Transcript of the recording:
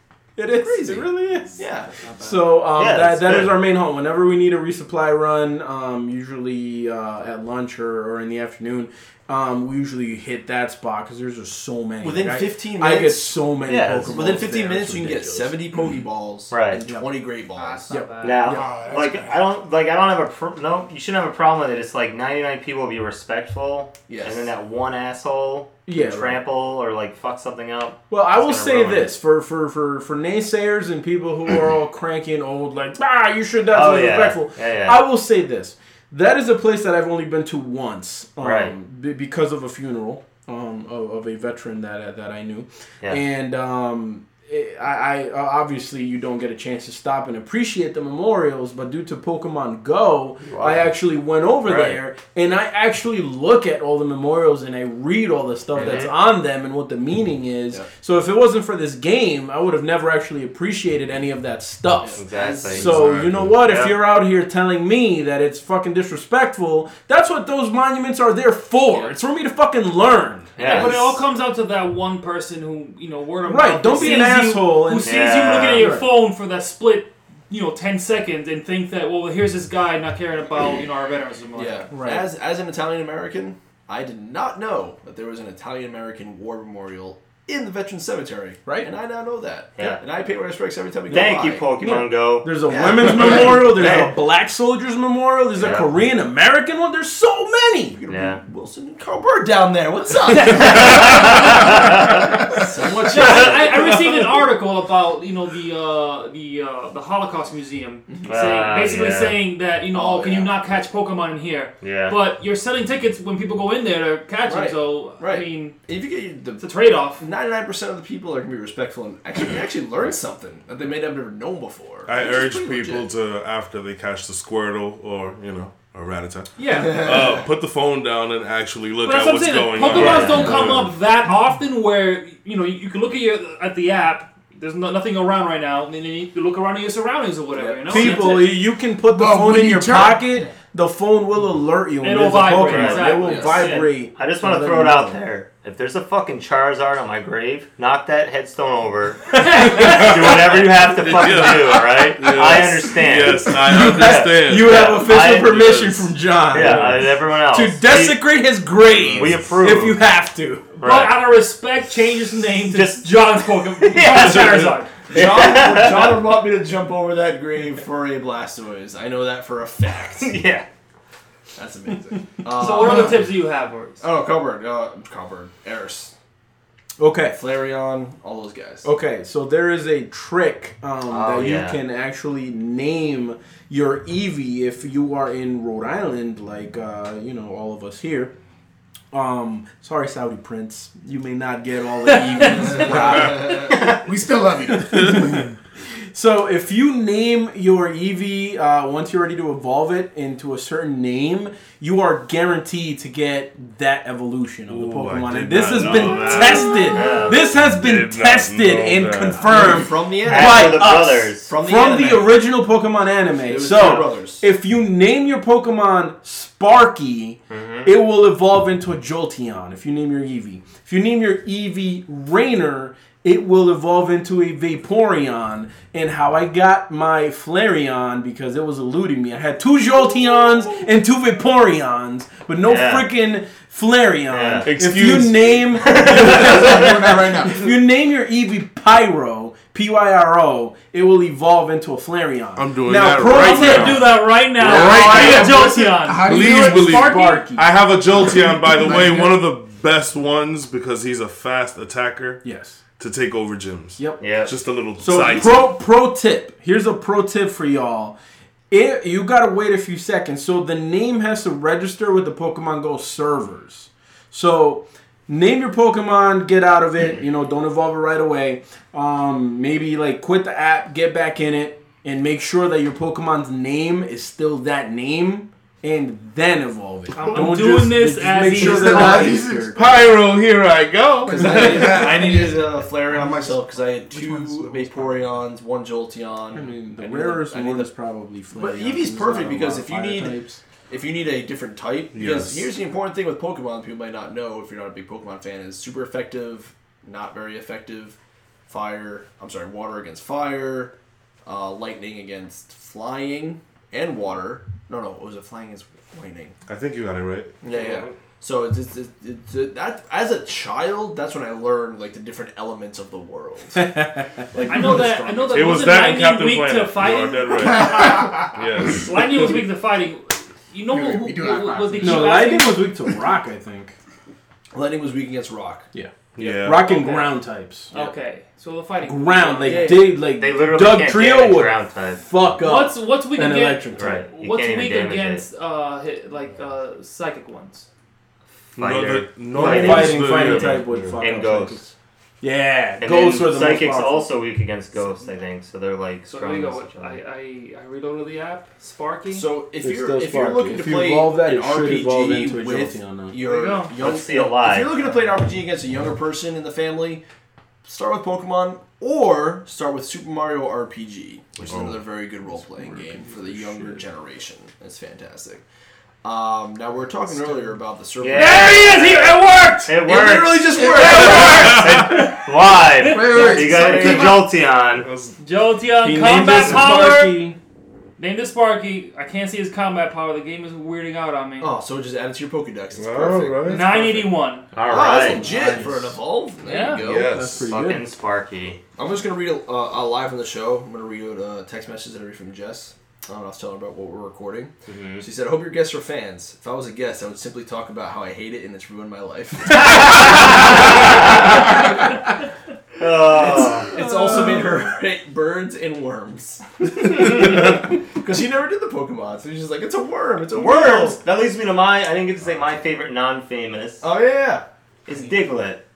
It is. Crazy. It really is. Yeah. So um, Yeah, that, it's that good. is our main home. Whenever we need a resupply run, um, usually uh, at lunch or, or in the afternoon, um, we usually hit that spot because there's just so many. Within Like, I- 15 I get minutes- so many Yeah, Pokemon. Within 15 minutes, you can get 70 Pokeballs Right. and 20 Great Balls. Yep. Now, Yeah. Oh, like that's I don't like I don't have a pr- no. You shouldn't have a problem with it. It's like ninety nine people be respectful, Yes. and then that one asshole Yeah, right. trample or like fuck something up. Well, I It's will gonna say ruin it. this for, for, for, for naysayers and people who are all cranky and old, like, ah, you should not Oh, be yeah. respectful. Yeah, yeah. I will say this. That is a place that I've only been to once, um, Right. be- because of a funeral um, of, of a veteran that that I knew, Yeah. and um, it, I, I obviously you don't get a chance to stop and appreciate the memorials, but due to Pokemon Go, I actually went over Right. there and I actually look at all the memorials and I read all the stuff that's on them and what the meaning is. So if it wasn't for this game, I would have never actually appreciated any of that stuff. Exactly. So you know what? If Yeah. you're out here telling me that it's fucking disrespectful, that's what those monuments are there for. It's for me to fucking learn. yeah, But it all comes out to that one person who, you know, word of Right, mouth don't who be an sees you- asshole and- who sees Yeah. you looking at your Right. phone for that split, you know, ten seconds and think that well, here's this guy not caring about you know our veterans. and like Yeah. that. Right. As, as an Italian American, I did not know that there was an Italian American war memorial in the Veterans Cemetery. Right. And I now know that. Yeah. And I pay my respects every time we go Thank by. you, Pokemon Go. There's a Yeah. women's memorial. There's Yeah. a black soldiers memorial. There's Yeah. a Korean American one. There's so many. You're gonna Yeah. bring Wilson and Carl Bird down there. What's up? so much. I, I received an article about you know the uh, the uh, the Holocaust Museum, Ah, Mm-hmm. saying, basically yeah. saying that you know, Oh, oh, can yeah. you not catch Pokemon in here? Yeah. But you're selling tickets when people go in there to catch Right. them, so Right. I mean, If you get it's a the trade-off. ninety-nine percent of the people are gonna be respectful and actually they actually learn something that they may have never known before. I Which is urge pretty people legit. to after they catch the Squirtle or you know a Rattata, Yeah. uh, put the phone down and actually look But that's at what I'm what's saying. going Pokemon's on. don't come up that often. Where you know you can look at your at the app. There's no, nothing around right now, and then you look around at your surroundings or whatever. You know, and that's People, it. you can put the But phone when in you your turn- pocket. The phone will alert you. when It'll there's a vibrate, Pokemon. exactly, It will yes. vibrate. I just want to let throw you it out know. there. If there's a fucking Charizard on my grave, knock that headstone over. do whatever you have to fucking Yeah. do. All right. I Yes. understand. Yes, I understand. You have official I- permission yes. from John Yeah, and everyone else. to desecrate his grave We approve. if you have to. We- But right. out of respect, change his name to Just- just John's Pokemon. Yeah. John Charizard. John, John would want me to jump over that grave for a Blastoise. I know that for a fact. Yeah. That's amazing. Uh, So, what other tips do you have for us? Oh, Cobard, uh, Cobard, Eris, Okay. Flareon, all those guys. Okay, so there is a trick um, Oh, that yeah. you can actually name your Eevee if you are in Rhode Island, like uh, you know all of us here. Um, sorry, Saudi Prince, you may not get all the Eevees. We still love you. So if you name your Eevee uh, once you're ready to evolve it into a certain name, you are guaranteed to get that evolution of the Ooh, I Pokemon. did And this not has know been that. tested. Yeah. This has been Did not tested know and that. confirmed From the anime. After Why the us? brothers. From the, from the anime. original Pokemon anime. was Two So Brothers. if you name your Pokemon Sparky, Mm-hmm. it will evolve into a Jolteon. If you name your Eevee, if you name your Eevee Rainer, it will evolve into a Vaporeon. And how I got my Flareon because it was eluding me. I had two Jolteons and two Vaporeons, but no Yeah. freaking Flareon. Yeah. If Excuse- you name We're not right now. if you name your Eevee Pyro, P Y R O, it will evolve into a Flareon. I'm doing now, that pro right I'm gonna now. do that right now. Right now. Jolteon. How do you Please do it? believe Sparky. I have a Jolteon, by the way, one of the best ones because he's a fast attacker Yes. to take over gyms. Yep. Yeah. Just a little So side tip. pro pro tip. Here's a pro tip for y'all. It, you gotta wait a few seconds. So the name has to register with the Pokemon Go servers. So name your Pokemon, get out of it. You know, don't evolve it right away. Um, maybe like quit the app, get back in it, and make sure that your Pokemon's name is still that name, and then evolve it. I'm doing this as make sure he's they're not talking. registered. Pyro, here I go. I needed, I needed a Flareon myself because I had two Vaporeons, one Jolteon. I mean, the need rarest I need one the- is probably Flareon. But Eevee's There's perfect not a because lot of if you fire need- types. if you need a different type, because Yes. here's the important thing with Pokemon people might not know if you're not a big Pokemon fan is super effective, not very effective. fire. I'm sorry, water against fire, uh, lightning against flying, and water. No, no, was it flying against lightning? I think you got it right. Yeah, yeah. So it's, it's, it's, it's that as a child, that's when I learned like the different elements of the world. like, I know that. I know that. It was that and Captain weak Planet. to You are fighting. dead right. yes. Lightning was weak to fighting. You know We- who, we who, do who, have was the No, lightning was weak to rock. I think lightning was weak against rock. Yeah. Yeah. rock and ground types. Okay, so the fighting. Ground like Yeah, yeah. dig like They literally Doug can't Trio damage would ground type. fuck up What's what's weak an against? electric type. Right. You What's can't even weak damage against it. uh hit, like uh psychic ones? Fighter. No, Fighting. Fighting the- fighting type would fuck And up ghosts. Yeah, And ghosts then are the psychics most powerful. also weak against ghosts, I think. So they're like So strong. there you go. against each other. I I, I reloaded the app. Sparky. So if It's you're still if you're sparky. looking If to you play evolve that, an it should evolve RPG into a with Jolteon, though. your There you go. young, Let's see a live. if you're looking to play an RPG against a younger person in the family, start with Pokemon or start with Super Mario RPG, which is Oh. another very good role playing game for the younger generation. It's fantastic. Um, now we were talking earlier about the serpent. Yeah. he is. He, it worked. It It works. literally just worked. Live. wait, You got the Jolteon. Jolteon He named combat us power. Sparky. Name this Sparky. I can't see his combat power. The game is weirding out on me. oh, so just add it to your Pokedex. It's perfect. All right. 981. All Oh, that's right. legit for an evolve. There Yeah. you go. Yes. Pretty good. Fucking Sparky. I'm just gonna read a, uh, a live on the show. I'm gonna read a uh, text message that I read from Jess. Um, I was telling her about what we're recording. Mm-hmm. She said, "I hope your guests are fans. If I was a guest, I would simply talk about how I hate it and it's ruined my life. Oh. it's also made her hate birds and worms because she never did the Pokemon. So she's just like, it's a worm. It's a worm. Worms. That leads me to my. I didn't get to say my favorite non-famous Oh yeah. is Diglett.